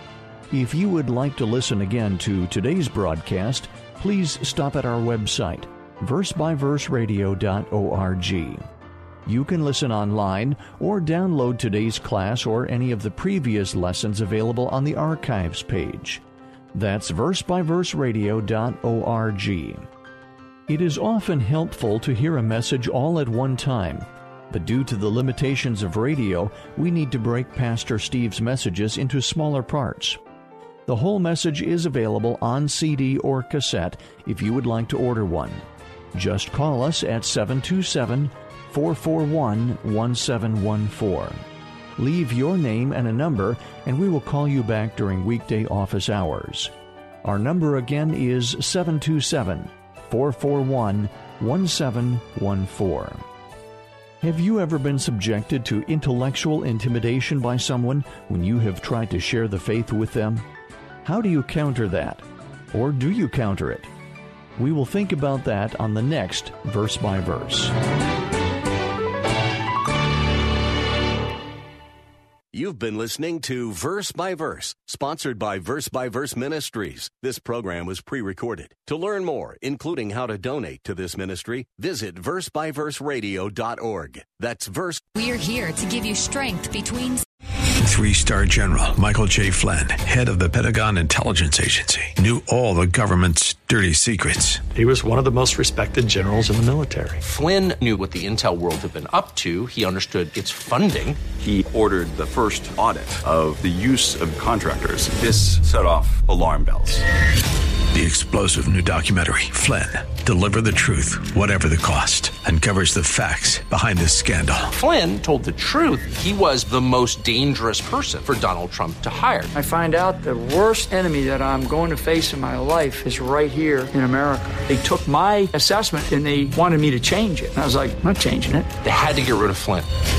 If you would like to listen again to today's broadcast, please stop at our website, versebyverseradio.org. You can listen online or download today's class or any of the previous lessons available on the archives page. That's versebyverseradio.org. It is often helpful to hear a message all at one time, but due to the limitations of radio, we need to break Pastor Steve's messages into smaller parts. The whole message is available on CD or cassette if you would like to order one. Just call us at 727 441 1714. leave your name and a number, and we will call you back during weekday office hours. Our number again is 727 441 1714. Have you ever been subjected to intellectual intimidation by someone when you have tried to share the faith with them? How do you counter that? Or do you counter it? We will think about that on the next Verse by Verse. You've been listening to Verse by Verse, sponsored by Verse by Verse Ministries. This program was pre recorded. To learn more, including how to donate to this ministry, visit versebyverseradio.org. That's verse. We're here to give you strength between. Three star general Michael J. Flynn, head of the Pentagon Intelligence Agency, knew all the government's dirty secrets. He was one of the most respected generals in the military. Flynn knew what the intel world had been up to. He understood its funding. He ordered the first audit of the use of contractors. This set off alarm bells. The explosive new documentary, Flynn, Deliver the Truth, Whatever the Cost, uncovers the facts behind this scandal. Flynn told the truth. He was the most dangerous person for Donald Trump to hire. I find out the worst enemy that I'm going to face in my life is right here in America. They took my assessment and they wanted me to change it. And I was like, I'm not changing it. They had to get rid of Flynn.